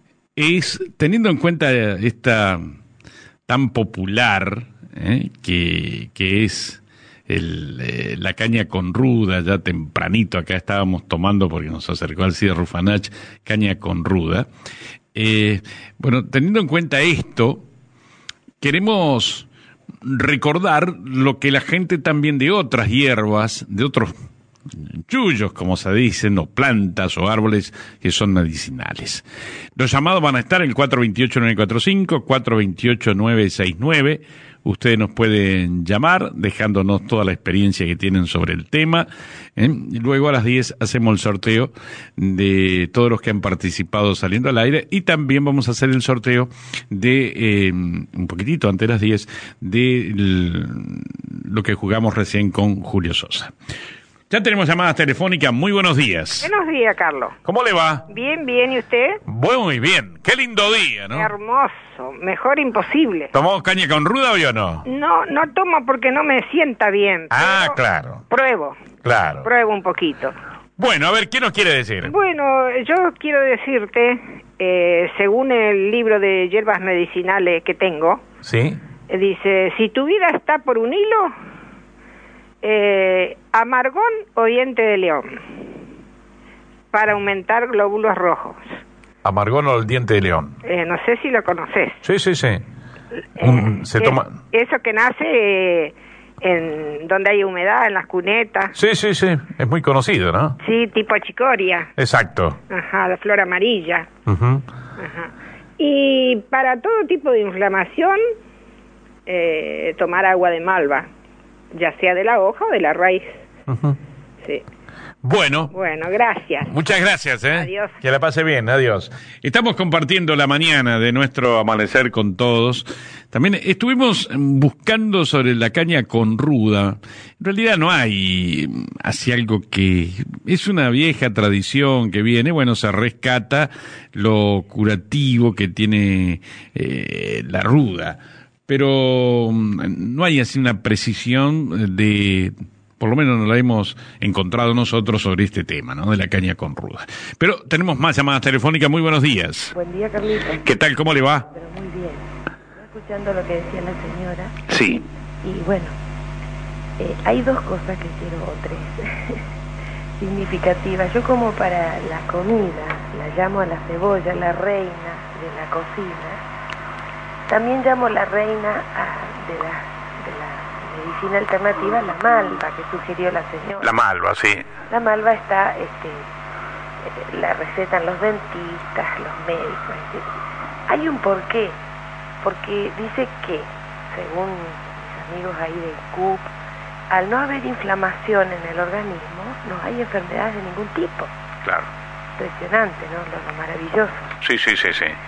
es, teniendo en cuenta esta tan popular ¿eh? que, que es el, eh, la caña con ruda, ya tempranito acá estábamos tomando porque nos acercó al CID Rufanach, caña con ruda. Eh, bueno, teniendo en cuenta esto, queremos recordar lo que la gente también de otras hierbas, de otros yuyos, como se dicen, o plantas o árboles que son medicinales. Los llamados van a estar el 428-945, 428-969. Ustedes nos pueden llamar dejándonos toda la experiencia que tienen sobre el tema. ¿eh? Y luego a las 10 hacemos el sorteo de todos los que han participado saliendo al aire y también vamos a hacer el sorteo de, eh, un poquitito antes de las 10, de lo que jugamos recién con Julio Sosa. Ya tenemos llamadas telefónicas. Muy buenos días. Buenos días, Carlos. ¿Cómo le va? Bien, bien. ¿Y usted? Muy bien. Qué lindo día, ¿no? Hermoso. Mejor imposible. ¿Tomó caña con ruda hoy o no? No, no tomo porque no me sienta bien. Ah, pero claro, Pruebo, claro. pruebo un poquito. Bueno, a ver, ¿qué nos quiere decir? Bueno, yo quiero decirte, eh, según el libro de hierbas medicinales que tengo, Sí. eh, dice, si tu vida está por un hilo, eh, amargón o diente de león, para aumentar glóbulos rojos. Amargón o el diente de león. Eh, no sé si lo conoces. Sí, sí, sí. Eh, Un- se es- toma... Eso que nace eh, en donde hay humedad, en las cunetas. Sí, sí, sí. Es muy conocido, ¿no? Sí, tipo chicoria. Exacto. Ajá, la flor amarilla. Ujú. Y para todo tipo de inflamación, eh, tomar agua de malva, ya sea de la hoja o de la raíz. Ujú. Sí. Bueno, Bueno, gracias. Muchas gracias, ¿eh? Adiós. Que la pase bien, adiós. Estamos compartiendo la mañana de nuestro amanecer con todos. También estuvimos mm, buscando sobre la caña con ruda. En realidad no hay mm, así algo que es una vieja tradición que viene, bueno, se rescata lo curativo que tiene eh, la ruda, pero mm, no hay así una precisión eh, de por lo menos no la hemos encontrado nosotros sobre este tema, ¿no? De la caña con ruda. Pero tenemos más llamadas telefónicas. Muy buenos días. Buen día, Carlitos. ¿Qué tal? ¿Cómo le va? Pero muy bien. Estaba escuchando lo que decía la señora Sí. y bueno, eh, hay dos cosas que quiero, o tres, significativas. Yo como para la comida, la llamo a la cebolla, la reina de la cocina. También llamo la reina a- de, la, de la medicina alternativa, la malva, que sugirió la señora. malva, sí. La malva está, este, eh, la recetan los dentistas, los médicos. es decir, Hay un porqué, porque dice que, según mis amigos ahí de CUP, al no haber inflamación en el organismo, no hay enfermedades de ningún tipo. Claro. Impresionante, ¿no? Lo, lo maravilloso. Sí, sí, sí, sí.